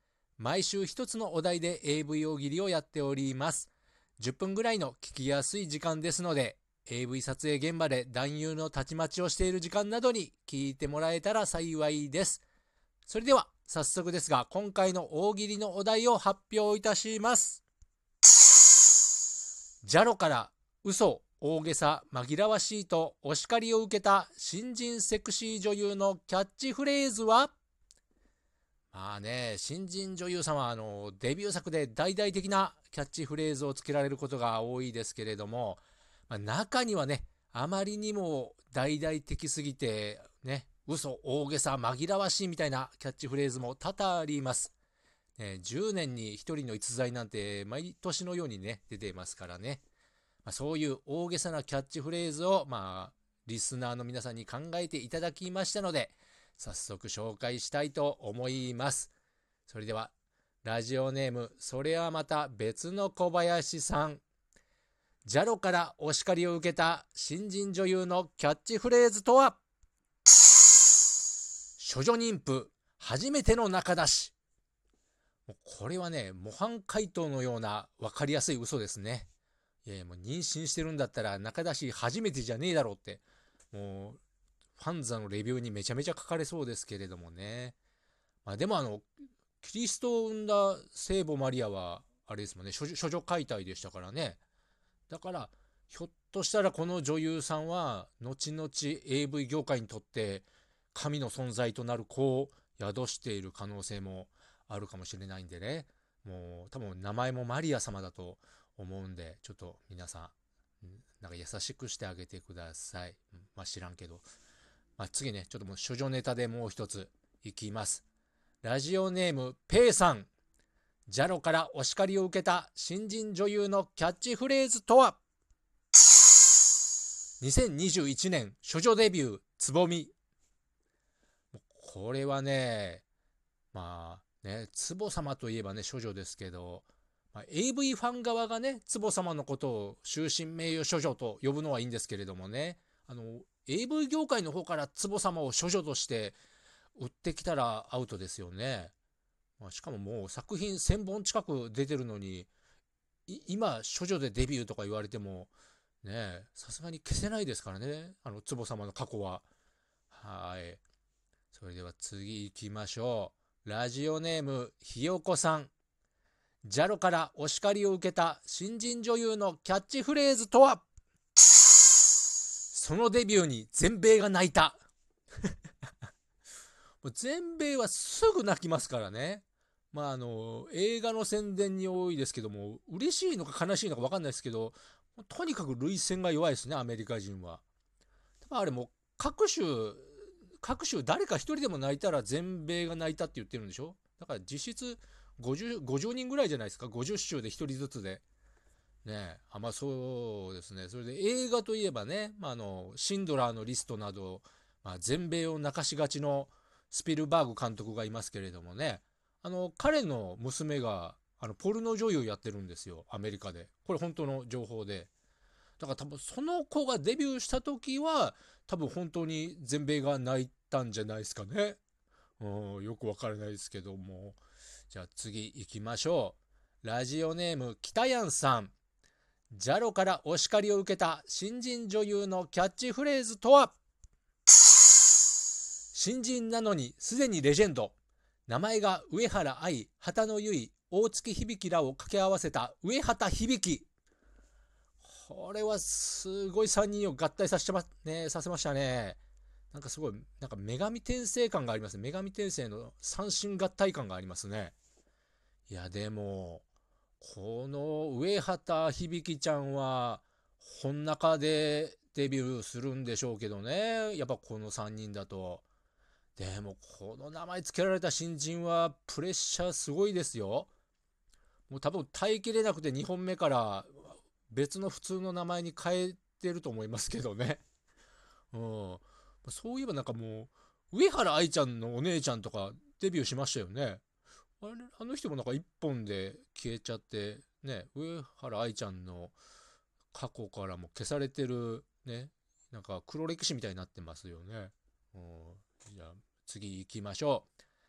毎週一つのお題で AV 大喜利をやっております。10分ぐらいの聞きやすい時間ですので、AV 撮影現場で男優のたちまちをしている時間などに聞いてもらえたら幸いです。それでは、早速ですが、今回の大喜利のお題を発表いたします。ジャロから嘘、大げさ、紛らわしいとお叱りを受けた新人セクシー女優のキャッチフレーズは？まあね、新人女優さんはあのデビュー作で大々的なキャッチフレーズをつけられることが多いですけれども、まあ、中にはね、あまりにも大々的すぎて、ね、嘘、大げさ、紛らわしいみたいなキャッチフレーズも多々あります。ね、10年に1人の逸材なんて毎年のようにね、出ていますからね。まあ、そういう大げさなキャッチフレーズを、まあ、リスナーの皆さんに考えていただきましたので、早速紹介したいと思います。それでは、ラジオネーム、それはまた別の小林さん。ジャロからお叱りを受けた新人女優のキャッチフレーズとは？処女妊婦、初めての中出し。これはね、模範解答のような分かりやすい嘘ですね。いやいやもう妊娠してるんだったら中出し初めてじゃねえだろうって、もうファンザのレビューにめちゃめちゃ書かれそうですけれどもね。まあでもあの、キリストを生んだ聖母マリアは、あれですもんね、処女解体でしたからね。だから、ひょっとしたらこの女優さんは、後々 AV 業界にとって神の存在となる子を宿している可能性もあるかもしれないんでね。もう多分名前もマリア様だと思うんで、ちょっと皆さん、なんか優しくしてあげてください。まあ知らんけど。まあ、次ね、ちょっともう処女ネタでもう一ついきます。ラジオネーム、ペイさん。ジャロからお叱りを受けた新人女優のキャッチフレーズとは ?2021 年、処女デビュー、つぼみ。これはね、まあね、つぼ様といえばね、処女ですけど、まあ、AV ファン側がね、つぼ様のことを終身名誉処女と呼ぶのはいいんですけれどもね、あの、AV 業界の方からつぼ様を処女として売ってきたらアウトですよね。まあ、しかももう作品1000本近く出てるのに、今、処女でデビューとか言われても、ね、さすがに消せないですからね、あの、つぼ様の過去は。はい。それでは次行きましょう。ラジオネーム、ひよこさん。ジャロからお叱りを受けた新人女優のキャッチフレーズとは？そのデビューに全米が泣いた。全米はすぐ泣きますからね。まああの、映画の宣伝に多いですけども、嬉しいのか悲しいのか分かんないですけど、とにかく涙腺が弱いですね、アメリカ人は。多分あれも各種、各種誰か一人でも泣いたら全米が泣いたって言ってるんでしょ？だから実質50、50人ぐらいじゃないですか？50州で1人ずつで。ねあ、まあそうですね。それで映画といえばね、まあ、あの、シンドラーのリストなど、まあ、全米を泣かしがちのスピルバーグ監督がいますけれどもね、あの、彼の娘が、あの、ポルノ女優やってるんですよ。アメリカで。これ本当の情報で。だから多分その子がデビューした時は、多分本当に全米が泣いたんじゃないですかね。うん、よくわからないですけども。じゃあ次行きましょう。ラジオネーム、北やんさん。ジャロからお叱りを受けた新人女優のキャッチフレーズとは？新人なのにすでにレジェンド。名前が上原愛、畑野由衣、大月響らを掛け合わせた上畑響。これはすごい3人を合体させま、ね、させましたね。なんかすごい、なんか女神転生感がありますね。女神転生の三神合体感がありますね。いや、でも、この上畑響ちゃんは、本中でデビューするんでしょうけどね。やっぱこの3人だと。でも、この名前付けられた新人はプレッシャーすごいですよ。もう多分耐えきれなくて2本目から別の普通の名前に変えてると思いますけどね。うん。そういえばなんかもう、上原愛ちゃんのお姉ちゃんとかデビューしましたよね。あれ、あの人もなんか一本で消えちゃって、ね、上原愛ちゃんの過去からも消されてるね、なんか黒歴史みたいになってますよね。うん、じゃあ次行きましょう。